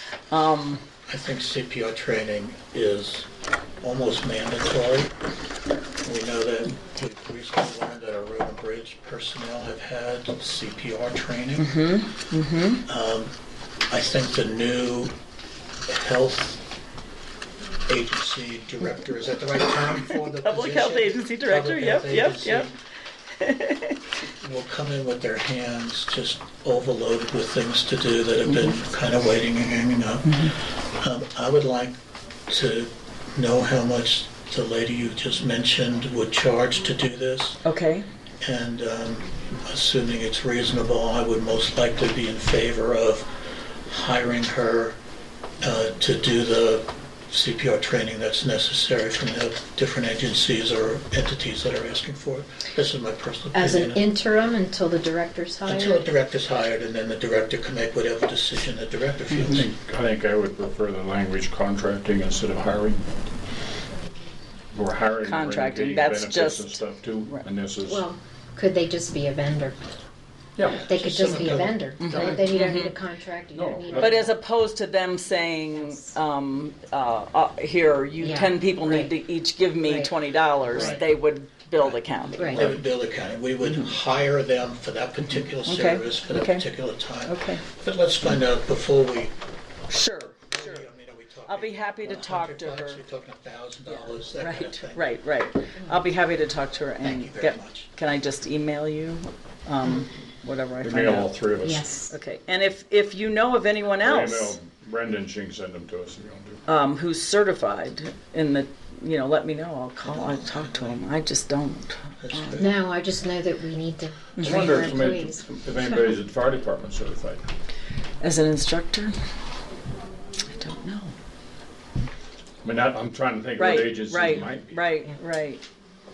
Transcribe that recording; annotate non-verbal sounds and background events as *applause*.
Um, I think CPR training is almost mandatory. We know that we've recently learned that our road and bridge personnel have had CPR training. Um, I think the new health agency director, is that the right term for the position? Public Health Agency Director, Public yep, Health yep, yep. Agency *laughs* Will come in with their hands just overloaded with things to do that have been Mm-hmm. kind of waiting and hanging up. Um, I would like to know how much the lady you just mentioned would charge to do this, okay, and um, assuming it's reasonable, I would most likely be in favor of hiring her uh, to do the CPR training that's necessary from the different agencies or entities that are asking for it. This is my personal opinion. As an interim until the director's Until a hired. director's hired, and then the director can make whatever decision the director I feels. think, I think I would prefer the language contracting instead of hiring. Or hiring. we're Contracting, getting that's benefits and just- Stuff too, right. and this is, Well, could they just be a vendor? yeah. They could just be a vendor. Mhm. Then you don't need a contract, you No, don't need. but but as opposed to them saying, um, uh, uh, here, you Yeah, ten people need right. to each give me Right. twenty dollars, Right. they would bill the county. Right. They would bill the county. We would hire them for that particular service, for that Mm-hmm. okay, particular time. okay. But let's find out before we, Sure, I sure. mean, are we talking? I'll be happy to talk to 100 bucks? her. We're talking a thousand dollars, that kind of Right, thing. right, right. I'll be happy to talk to her and you very get, much. can I just email you? Um, whatever I find Email all out. three of us. Yes. Okay, and if, if you know of anyone else, Email Brendan, she can send them to us if you want to. um, who's certified in the, you know, let me know. I'll call, I'll talk to him. I just don't. That's good. No, I just know that we need to I train wonder our if somebody- employees. if anybody's at the fire department certified. As an instructor, I don't know. I mean, I- I'm trying to think what Right, agency it right, might be. right, right.